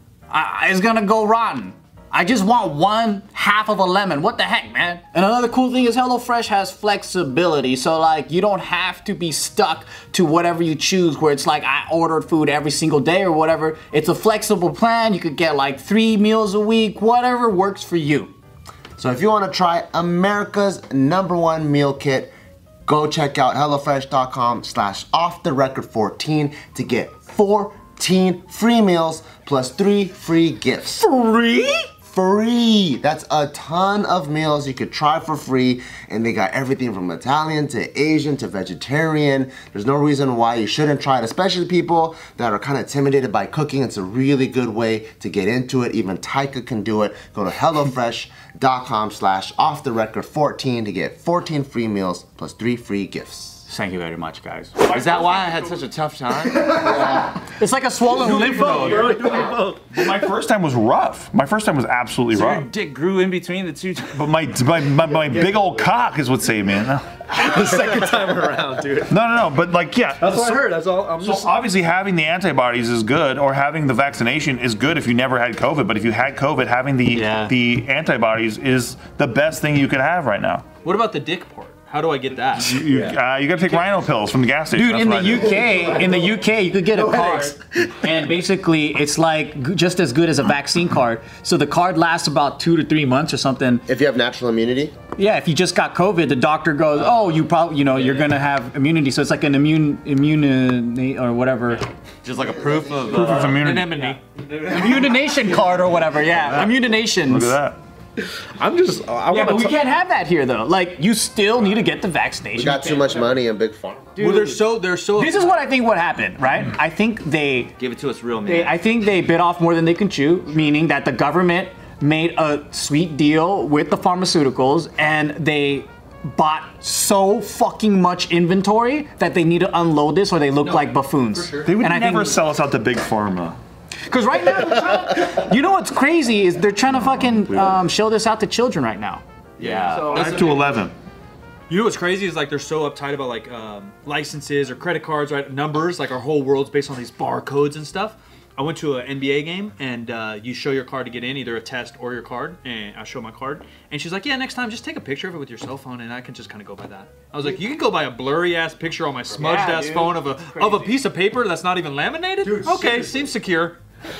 I, I- it's gonna go rotten. I just want one half of a lemon. What the heck, man? And another cool thing is HelloFresh has flexibility. So, like, you don't have to be stuck to whatever you choose, where it's like, I ordered food every single day or whatever. It's a flexible plan. You could get like three meals a week, whatever works for you. So if you want to try America's number one meal kit, go check out HelloFresh.com slash off the record 14 to get 14 free meals plus three free gifts. Free? Free! That's a ton of meals you could try for free, and they got everything from Italian to Asian to vegetarian. There's no reason why you shouldn't try it, especially people that are kind of intimidated by cooking. It's a really good way to get into it. Even Taika can do it. Go to HelloFresh.com slash off the record 14 to get 14 free meals plus three free gifts. Thank you very much, guys. Is that why I had such a tough time? It's like a swollen lymph node. my first time was rough. My first time was absolutely Your rough. dick grew in between the two. But my my, my, my big old cock is what saved me. No, The second time around, dude. no, no. no, But like, yeah. That's what I heard. That's all. I'm So just. obviously, having the antibodies is good, or having the vaccination is good if you never had COVID. But if you had COVID, having the Yeah. the antibodies is the best thing you could have right now. What about the dick part? How do I get that? You, uh, you got to take rhino pills from the gas station. Dude, That's in the what I did. UK, in the UK, you could get a card, and basically, it's like g- just as good as a vaccine card. So the card lasts about two to three months or something. If you have natural immunity, Yeah, if you just got COVID, the doctor goes, "Oh, you probably, you know, you're gonna have immunity." So it's like an immune, immune, or whatever, Just like a proof of. Proof of Uh, immunity. Anemone. immunidation card or whatever. Yeah, immunidation. Look at that. I'm just. I Yeah, but want we to. can't have that here though. Like, you still need to get the you vaccination. got too much money in Big Pharma. Well, they're so they're so. This is what I think what happened, right? I think they give it to us real, man. They, I think they bit off more than they can chew, meaning that the government made a sweet deal with the pharmaceuticals and they bought so fucking much inventory that they need to unload this or they look like buffoons. They would and never I think sell us out to big pharma. because right now, they're trying to- you know what's crazy is they're trying to fucking um, show this out to children right now. yeah. Five to eleven. You know what's crazy is like they're so uptight about like um, licenses or credit cards, right? Numbers, like our whole world's based on these barcodes and stuff. I went to an NBA game and uh, you show your card to get in, either a test or your card. And I show my card, and she's like, "Yeah, next time just take a picture of it with your cell phone, and I can just kind of go by that." I was like, "You can go by a blurry ass picture on my smudged ass phone of a of a piece of paper that's not even laminated? okay, seems secure."